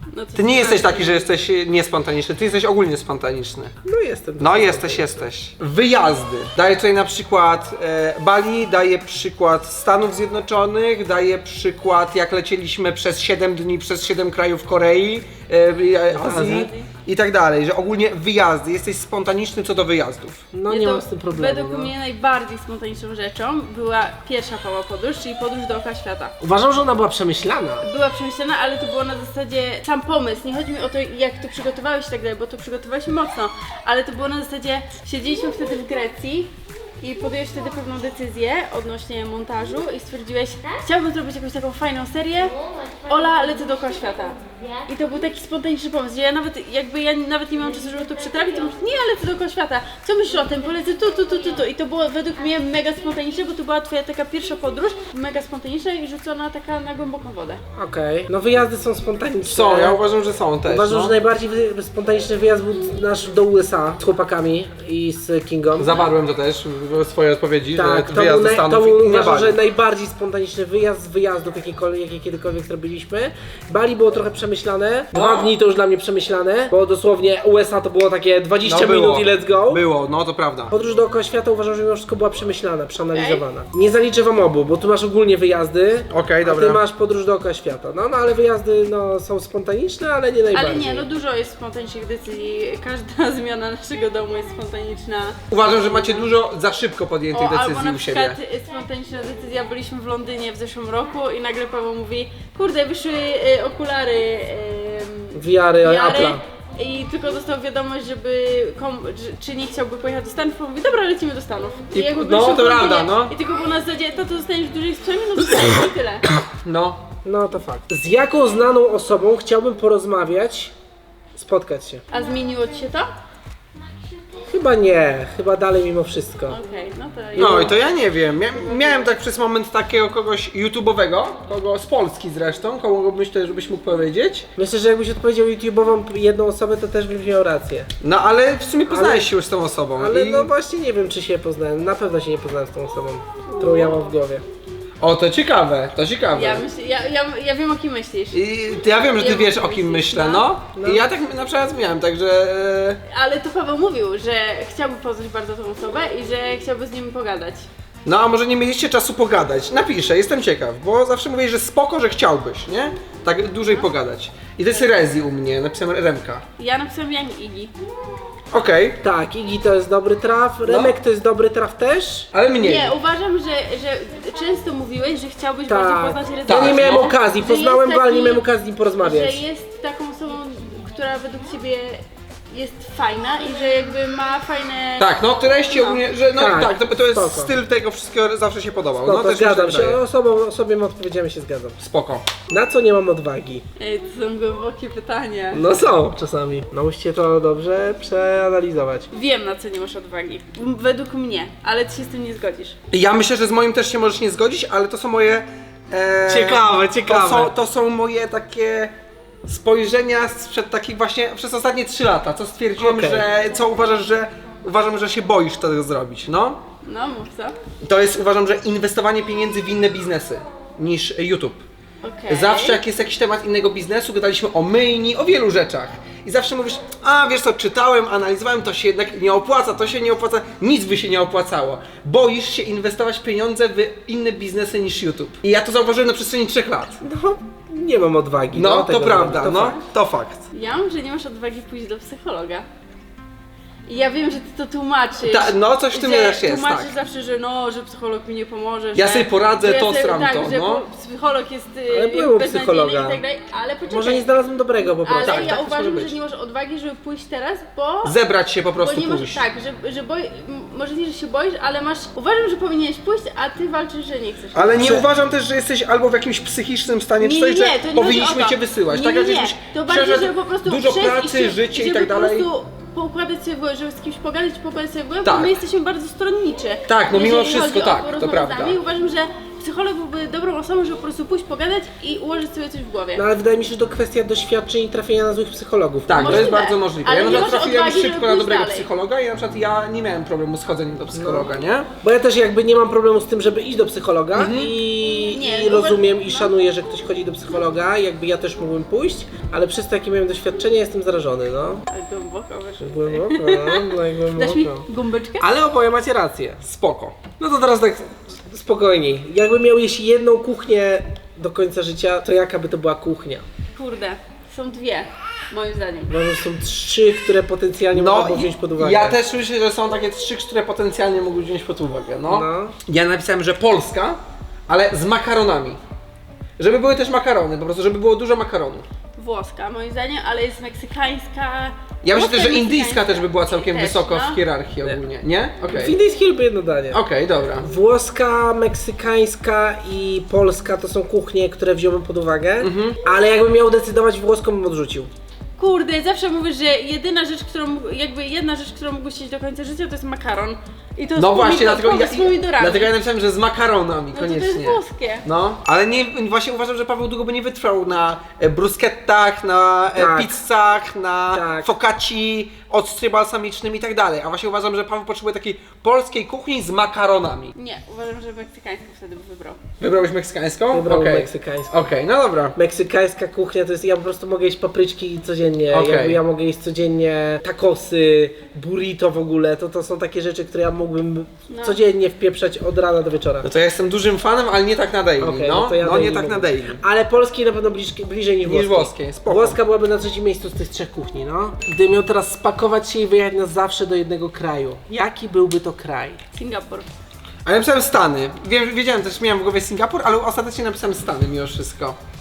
no to Ty nie jesteś tak. taki, że jesteś niespontaniczny, ty jesteś ogólnie spontaniczny. No jestem. No jesteś, jesteś. Wyjazdy. Daję tutaj na przykład e, Bali, daję przykład Stanów Zjednoczonych, daję przykład jak lecieliśmy przez 7 dni przez 7 krajów Korei, e, e, Azji i tak dalej, że ogólnie wyjazdy. Jesteś spontaniczny co do wyjazdów. No Nie, nie to mam z tym problemu. Według no. mnie najbardziej spontaniczną rzeczą była pierwsza Pała podróż, czyli podróż dookoła świata. Uważam, że ona była przemyślana. Była przemyślana, ale to było na zasadzie sam pomysł. Nie chodzi mi o to, jak to przygotowałeś i tak dalej, bo to przygotowałeś mocno, ale to było na zasadzie, siedzieliśmy wtedy w Grecji i podjąłeś wtedy pewną decyzję odnośnie montażu i stwierdziłeś, chciałbym zrobić jakąś taką fajną serię, Ola, lecę dookoła świata. I to był taki spontaniczny pomysł, że ja nawet, jakby ja nawet nie miałam czasu, żeby to przetrawić, to mówię, nie, ja lecę dookoła świata. Co myślisz o tym? Polecę tu, tu, tu, tu, tu. I to było według mnie mega spontaniczne, bo to była twoja taka pierwsza podróż, mega spontaniczna i rzucona taka na głęboką wodę. Okej. No wyjazdy są spontaniczne. Są, ja uważam, że są też. Uważam, no. że najbardziej wy- spontaniczny wyjazd był nasz do USA z chłopakami i z Kingą. Zawarłem to też w swojej odpowiedzi, Tak, że to wyjazd był, do naj, Stanów to był uważam, Bali. że najbardziej spontaniczny wyjazd z wyjazdów, jakie kiedykolwiek zrobiliśmy. Bali było trochę przemyślane, dwa dni to już dla mnie przemyślane, bo dosłownie USA to było takie 20 No, było. minut i let's go. Było, no to prawda. Podróż dookoła świata uważam, że mimo wszystko była przemyślana, przeanalizowana. Nie zaliczę wam obu, bo tu masz ogólnie wyjazdy, Okej, a dobra. ty masz podróż dookoła świata. No, no ale wyjazdy no, są spontaniczne, ale nie najbardziej. Ale nie, no dużo jest spontanicznych decyzji. Każda zmiana naszego domu jest spontaniczna. Uważam, że macie dużo za szybko podjętych O, albo decyzji na u siebie. przykład spontaniczna decyzja, byliśmy w Londynie w zeszłym roku i nagle Paweł mówi, kurde, wyszły y, okulary y, VR-y Apple'a. i tylko dostał wiadomość, żeby kom, czy nie chciałby pojechać do Stanów, mówi, dobra, lecimy do Stanów. I- jakby no, byliśmy to Londynie prawda, no. I tylko było na zasadzie, to, to zostaniesz dłużej z psami, no zostaniesz i tyle. No. No to fakt. Z jaką znaną osobą chciałbym porozmawiać, spotkać się? A zmieniło ci się to? Chyba nie, chyba dalej mimo wszystko. Okej, no to No i to ja nie wiem. Mia- miałem tak przez moment takiego kogoś YouTube'owego, kogo z Polski zresztą, kogo myślę, żebyś mógł powiedzieć. Myślę, że jakbyś odpowiedział YouTube'ową jedną osobę, to też bym miał rację. No ale w sumie poznałeś Ale- się już z tą osobą. Ale i... no właśnie nie wiem, czy się poznałem. Na pewno się nie poznałem z tą osobą, którą ja mam w głowie. O, to ciekawe, to ciekawe. ja, myślę, ja, ja, ja wiem o kim myślisz. I ty- ja wiem, że ty Wiem, wiesz o o kim kim myślisz, myślę, no. no. I ja tak na przykład miałem, także... e, Ale to Paweł mówił, że chciałby poznać bardzo tą osobę i że chciałby z nim pogadać. No a może nie mieliście czasu pogadać? Napiszę, jestem ciekaw, bo zawsze mówię, że spoko, że chciałbyś, nie? Tak dłużej pogadać. I to jest Rezi u mnie, napisałem Remka. Ja napisałam Jan Igi. Okej, Tak, Igi to jest dobry traf, Remek to jest dobry traf też. ale mniej. Nie, uważam, że, że często mówiłeś, że chciałbyś Tak. bardzo poznać Ja nie miałem no. okazji, Że poznałem jest go, ale nie taki- miałem okazji z nim porozmawiać. Że jest taką osobą, która według ciebie jest fajna i że jakby ma fajne... Tak, no treści No. ogólnie, że no Tak, tak, to, to jest spoko. styl tego wszystkiego zawsze się podobał. No no to też mi zgadzam się, wydaje. osobą, osobiem odpowiedziami się zgadzam. Spoko. Na co nie mam odwagi? Ej, to są głębokie pytania. No są czasami. No musicie to dobrze przeanalizować. Wiem, na co nie masz odwagi. Według mnie, ale ty się z tym nie zgodzisz. Ja myślę, że z moim też się możesz nie zgodzić, ale to są moje... E, Ciekawe, ciekawe. To są, to są moje takie spojrzenia sprzed takich właśnie, przez ostatnie 3 lata, co stwierdziłem, Okej. że, co uważasz, że, uważam, że się boisz tego zrobić, no. No, mów co? To jest, uważam, że inwestowanie pieniędzy w inne biznesy niż YouTube. Okej. Zawsze jak jest jakiś temat innego biznesu, gadaliśmy o myjni, o wielu rzeczach. I zawsze mówisz, a wiesz co, czytałem, analizowałem, to się jednak nie opłaca, to się nie opłaca, nic by się nie opłacało. Boisz się inwestować pieniądze w inne biznesy niż YouTube. I ja to zauważyłem na przestrzeni trzech lat. No, nie mam odwagi. No, tego to prawda, to no, fakt. to fakt. Ja mam, że nie masz odwagi pójść do psychologa. I ja wiem, że ty to tłumaczysz. Ta, no, coś w tym że też jest, Tłumaczysz tak. zawsze, że no, że psycholog mi nie pomoże. Ja że, sobie poradzę, że ja to sobie- stram tak, to, że no. po- psycholog jest y, Ale byłem u beznadziejny psychologa. i tak dalej, ale poczekaj. Może nie znalazłem dobrego po prostu. ale Tak, ja tak uważam, że nie masz odwagi, żeby pójść teraz, bo... Zebrać się po prostu bo nie masz, pójść. tak, że, że boi, m- może nie, że się boisz, ale masz, uważam, że powinieneś pójść, a ty walczysz, że nie chcesz. Ale nie Czy- uważam też, że jesteś albo w jakimś psychicznym stanie, czy Nie, coś, nie, że nie, to nie powinniśmy to. cię wysyłać. Nie, tak nie, jak nie. jesteś To bardziej, żeby po prostu dużo pracy, się- życie i żeby tak dalej. po prostu poukładać sobie w głowie, żeby z kimś pogadać, poukładać sobie w głowie, Tak. bo my jesteśmy bardzo stronniczy. Tak, no mimo Jeżeli wszystko chodzi o tak, to porozmawianie prawda. nami, Uważam, że psycholog byłby dobrą osobą, żeby po prostu pójść pogadać i ułożyć sobie coś w głowie. No ale wydaje mi się, że to kwestia doświadczeń i trafienia na złych psychologów. Tak, to Możliwe, jest bardzo możliwe. ale Ja na nie przykład masz trafiłem odwagi, szybko na pójść dobrego dalej. psychologa i na przykład ja nie miałem problemu z chodzeniem do psychologa, No. nie? Bo ja też jakby nie mam problemu z tym, żeby iść do psychologa Mhm. i, Nie, i no bo- rozumiem i no. szanuję, że ktoś chodzi do psychologa, jakby ja też mógłbym pójść, ale przez to jakie miałem doświadczenie jestem zarażony, no. Ale głęboko wyszło. Głęboko, no i Dasz mi głęboko. gumbeczkę? Ale oboje macie rację. Spoko. No to teraz tak spokojniej. Jakbym miał jeść jedną kuchnię do końca życia, to jaka by to była kuchnia? Kurde, są dwie, moim zdaniem. Uważam, że są trzy, które potencjalnie No, można wziąć pod uwagę. ja też myślę, że są takie trzy, które potencjalnie mogły wziąć pod uwagę, no. No. Ja napisałem, że Polska, ale z makaronami. Żeby były też makarony, po prostu, żeby było dużo makaronów. Włoska, moim zdaniem, ale jest meksykańska. Ja myślę też, że indyjska też by była całkiem Też, wysoko no. w hierarchii ogólnie, nie? Okej. W indyjskiej lubię jedno danie. Okej, dobra. Włoska, meksykańska i polska to są kuchnie, które wziąłbym pod uwagę, Mhm. ale jakbym miał decydować, włoską bym odrzucił. Kurde, zawsze mówisz, że jedyna rzecz, którą, jakby jedna rzecz, którą mógłbyś jeść do końca życia, to jest makaron. I to No właśnie, dlatego ja, dlatego ja napisałem, że z makaronami, No to to koniecznie. jest włoskie. No, ale nie, właśnie uważam, że Paweł długo by nie wytrwał na e, bruskettach, na e, Tak. pizzach, na Tak. focacci, occie balsamicznym i tak dalej. A właśnie uważam, że Paweł potrzebuje takiej polskiej kuchni z makaronami. Nie, uważam, że meksykańską wtedy by wybrał. Wybrałeś meksykańską? Wybrałbym Okej. meksykańską. Okej, no dobra. Meksykańska kuchnia to jest, ja po prostu mogę jeść papryczki codziennie, Okej. jakby ja mogę jeść codziennie tacosy, burrito w ogóle, to, to są takie rzeczy, które ja mógłbym No. codziennie wpieprzać od rana do wieczora. No to ja jestem dużym fanem, ale nie tak na daily, Okej, no. to ja no daily nie tak na daily. Ale polskiej na pewno bliżej, bliżej niż Niż włoskiej. włoskiej, spoko. Włoska byłaby na trzecim miejscu z tych trzech kuchni, no. Gdybym miał teraz spakować się i wyjechać na zawsze do jednego kraju, jaki byłby to kraj? Singapur. A ja napisałem Stany. Wiem, wiedziałem też, miałem w głowie Singapur, ale ostatecznie napisałem Stany mimo wszystko.